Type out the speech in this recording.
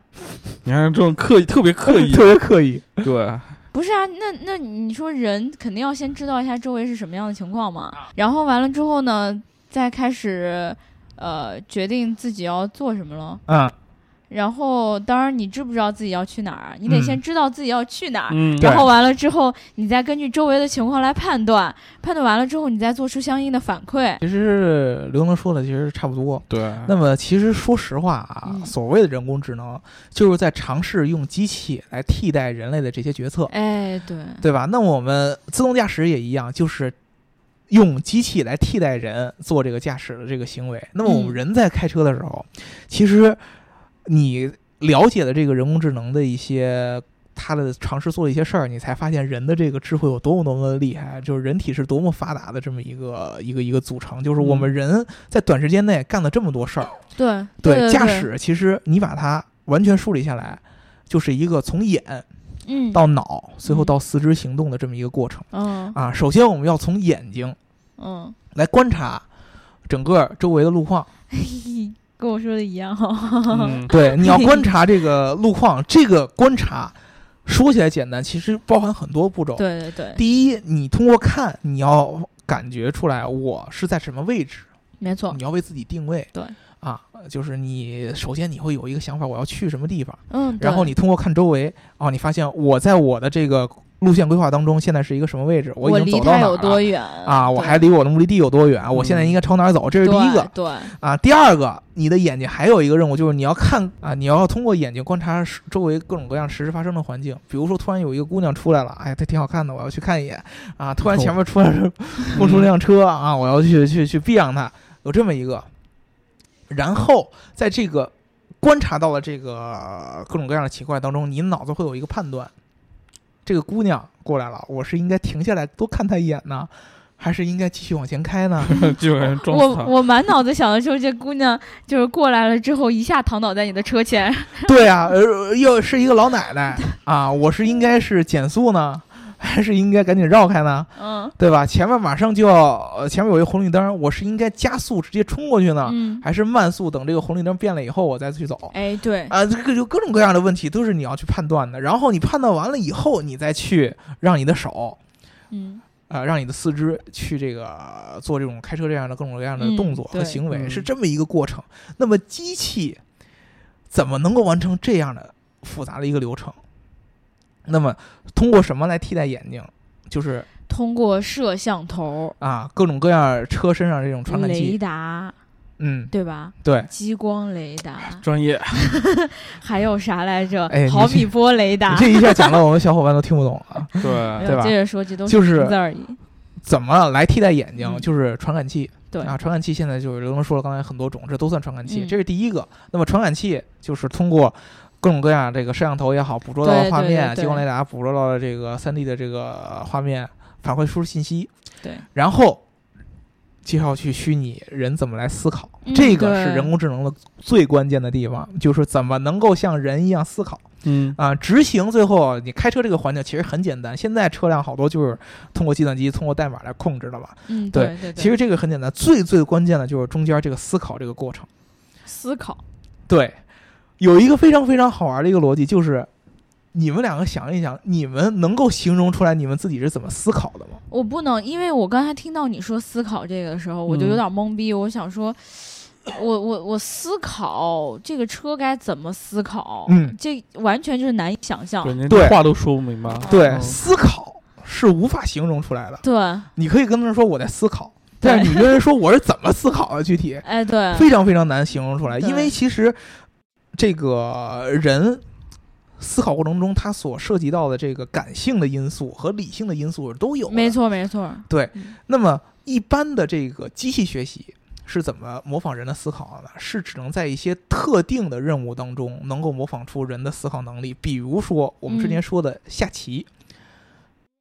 你看这种刻意特别刻意，特别刻意。 对，不是啊，那那你说人肯定要先知道一下周围是什么样的情况嘛，啊然后完了之后呢，再开始呃决定自己要做什么了。嗯，然后当然你知不知道自己要去哪儿，啊你得嗯先知道自己要去哪儿，嗯，对然后完了之后你再根据周围的情况来判断，判断完了之后你再做出相应的反馈。其实刘能说的其实差不多。对，那么其实说实话啊，嗯所谓的人工智能，就是在尝试用机器来替代人类的这些决策，哎，对，对吧？那我们自动驾驶也一样，就是。用机器来替代人做这个驾驶的这个行为，那么我们嗯人在开车的时候，其实你了解了这个人工智能的一些它的尝试做的一些事儿，你才发现人的这个智慧有多么多么的厉害，就是人体是多么发达的这么一个一个一个组成，就是我嗯们人在短时间内干了这么多事儿，对，对驾，驶其实你把它完全梳理下来，就是一个从眼嗯，到脑，最后嗯到四肢行动的这么一个过程嗯啊。首先我们要从眼睛嗯，来观察整个周围的 路况，跟我说的一样、嗯，对，你要观察这个路况，这个观察说起来简单，其实包含很多步骤。 对对对，第一，你通过看，你要感觉出来我是在什么位置，没错你，要为自己定位。对。啊，就是你首先你会有一个想法，我要去什么地方，嗯，然后对你通过看周围，哦，你发现我在我的这个路线规划当中现在是一个什么位置，我已经离走到它哪有儿多了远啊，我对还离我的目的地有多远，我现在嗯应该朝哪儿走，这是第一个。对，对啊，第二个，你的眼睛还有一个任务，就是你要看啊，你要通过眼睛观察时周围各种各样实时发生的环境。比如说，突然有一个姑娘出来了，哎，她挺好看的，我要去看一眼啊。突哦然前面出来是蹦出辆车啊，我要去去去避让她，有这么一个。然后在这个观察到了这个各种各样的奇怪当中，你脑子会有一个判断：这个姑娘过来了，我是应该停下来多看她一眼呢，还是应该继续往前开呢？ 就有人撞死我他。我满脑子想的就是这姑娘就是过来了之后一下躺倒在你的车 前，对啊，呃，又是一个老奶奶啊，我是应该是减速呢，还是应该赶紧绕开呢？嗯对吧？前面马上就要，呃前面有一个红绿灯，我是应该加速直接冲过去呢，嗯，啊还是慢速等这个红绿灯变了以后我再去走？哎对，啊，这个有各种各样的问题都是你要去判断的。然后你判断完了以后，你再去让你的手。嗯啊、让你的四肢去这个做这种开车这样的各种各样的嗯动作和对行为，嗯是这么一个过程。那么机器怎么能够完成这样的复杂的一个流程？那么通过什么来替代眼睛？就是通过摄像头、啊，各种各样车身上这种传感雷器，达，嗯，对吧？对，激光雷达，专业，还有啥来着哎？你毫这米波雷达你。这一下讲的我们小伙伴都听不懂啊，没 对有对吧接着说，这都就是名字而已。怎么来替代眼睛？嗯就是传感器，对啊，传感器现在就是刘能说了，刚才很多种，这都算传感器，嗯这是第一个。那么传感器就是通过各种各样这个摄像头也好，捕捉到对的画对面，对对激光雷达捕捉到了这个 3D 的这个画面，反馈输入信息，对，然后介绍去虚拟人怎么来思考，嗯这个是对人工智能的最关键的地方，就是怎么能够像人一样思考。嗯，啊，执行最后你开车这个环境其实很简单，现在车辆好多就是通过计算机、通过代码来控制的嘛。嗯，对对对。其实这个很简单，最最关键的就是中间这个思考这个过程。思考，对，有一个非常非常好玩的一个逻辑，就是你们两个想一想，你们能够形容出来你们自己是怎么思考的吗？我不能，因为我刚才听到你说思考这个的时候，我就嗯有点懵逼。我想说，我我我思考这个车该怎么思考，嗯，这完全就是难以想象对，。您对话都说不明白。哦对，嗯思考是无法形容出来的。对，你可以跟他说我在思考，但是你跟人说我是怎么思考的，具体哎，对，非常非常难形容出来，对因为其实这个人思考过程中，他所涉及到的这个感性的因素和理性的因素都有。没。错，没错。嗯那么一般的这个机器学习是怎么模仿人的思考的呢？是只能在一些特定的任务当中能够模仿出人的思考能力，比如说我们之前说的下棋。嗯